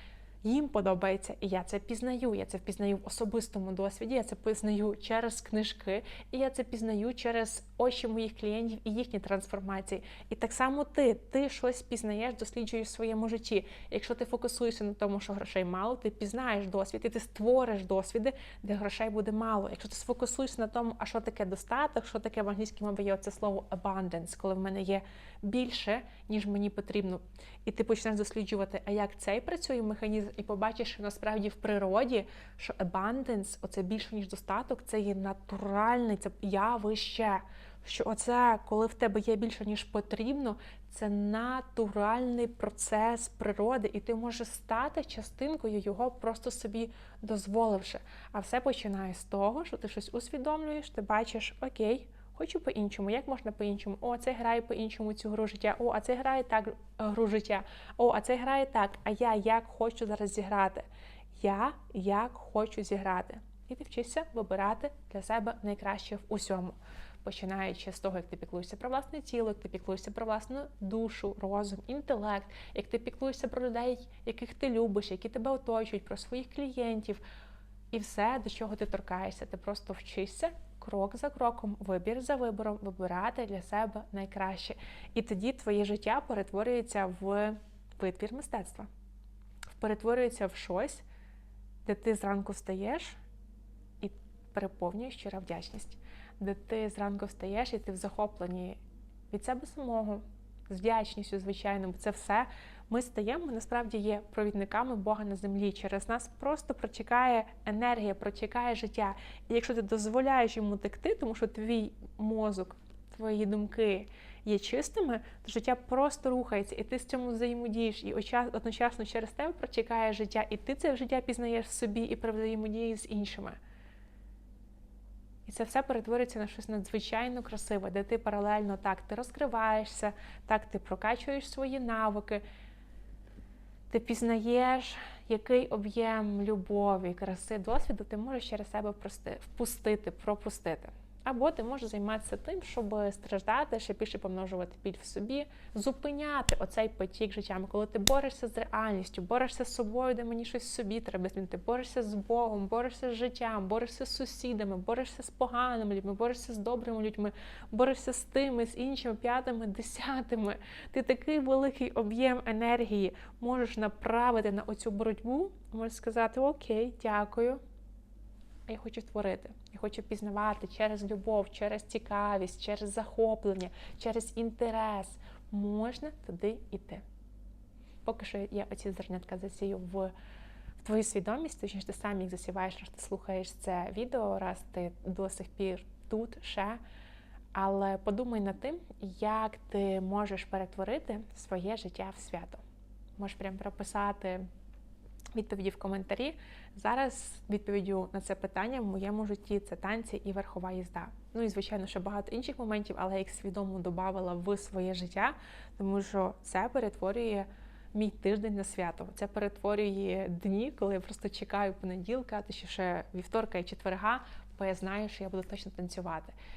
їм подобається, і я це пізнаю. Я це впізнаю в особистому досвіді. Я це пізнаю через книжки, і я це пізнаю через очі моїх клієнтів і їхні трансформації. І так само ти, ти щось пізнаєш, досліджуєш в своєму житті. Якщо ти фокусуєшся на тому, що грошей мало, ти пізнаєш досвід, і ти створиш досвіди, де грошей буде мало. Якщо ти сфокусуєшся на тому, а що таке достаток, що таке в англійській мові є це слово abundance, коли в мене є більше, ніж мені потрібно. І ти почнеш досліджувати, а як цей працює механізм, і побачиш, насправді в природі, що abundance, оце більше ніж достаток, це є натуральне, це явище. Що оце, коли в тебе є більше, ніж потрібно, це натуральний процес природи, і ти можеш стати частинкою його, просто собі дозволивши. А все починає з того, що ти щось усвідомлюєш, ти бачиш, окей, Хочу по-іншому. Як можна по-іншому? О, це грає по-іншому цю гру життя. О, а це грає так гру життя. О, а це грає так. А я як хочу зараз зіграти? Я як хочу зіграти. І ти вчишся вибирати для себе найкраще в усьому. Починаючи з того, як ти піклуєшся про власне тіло, як ти піклуєшся про власну душу, розум, інтелект, як ти піклуєшся про людей, яких ти любиш, які тебе оточують, про своїх клієнтів. І все, до чого ти торкаєшся, ти просто вчишся крок за кроком, вибір за вибором, вибирати для себе найкраще. І тоді твоє життя перетворюється в витвір мистецтва, перетворюється в щось, де ти зранку встаєш і переповнюєш щира вдячність, де ти зранку встаєш і ти в захопленні від себе самого, з вдячністю, звичайно, бо це все ми стаємо, насправді є провідниками Бога на землі. Через нас просто протікає енергія, протікає життя. І якщо ти дозволяєш йому текти, тому що твій мозок, твої думки є чистими, то життя просто рухається, і ти з цьому взаємодієш, і одночасно через тебе протікає життя, і ти це життя пізнаєш собі і при взаємодії з іншими. І це все перетворюється на щось надзвичайно красиве, де ти паралельно так ти розкриваєшся, так ти прокачуєш свої навики, ти пізнаєш, який об'єм любові, краси, досвіду ти можеш через себе впустити, пропустити. Або ти можеш займатися тим, щоб страждати, ще більше помножувати біль в собі, зупиняти оцей потік життям, коли ти борешся з реальністю, борешся з собою, де мені щось собі треба змінити, борешся з Богом, борешся з життям, борешся з сусідами, борешся з поганими людьми, борешся з добрими людьми, борешся з тими, з іншими п'ятими, десятими. Ти такий великий об'єм енергії можеш направити на оцю боротьбу, можеш сказати Окей, дякую. Я хочу творити, я хочу пізнавати через любов, через цікавість, через захоплення, через інтерес. Можна туди йти. Поки що я оці зернятка засію в в твою свідомість, точніше ти сам їх засіваєш, раз ти слухаєш це відео, раз ти до сих пір тут ще. Але подумай над тим, як ти можеш перетворити своє життя в свято. можеш прям прописати відповіді в коментарі. Зараз відповіддю на це питання в моєму житті це танці і верхова їзда. Ну і звичайно, ще багато інших моментів, але я їх свідомо додавала в своє життя, тому що це перетворює мій тиждень на свято. Це перетворює дні, коли я просто чекаю понеділка, точніше вівторка і четверга, бо я знаю, що я буду точно танцювати.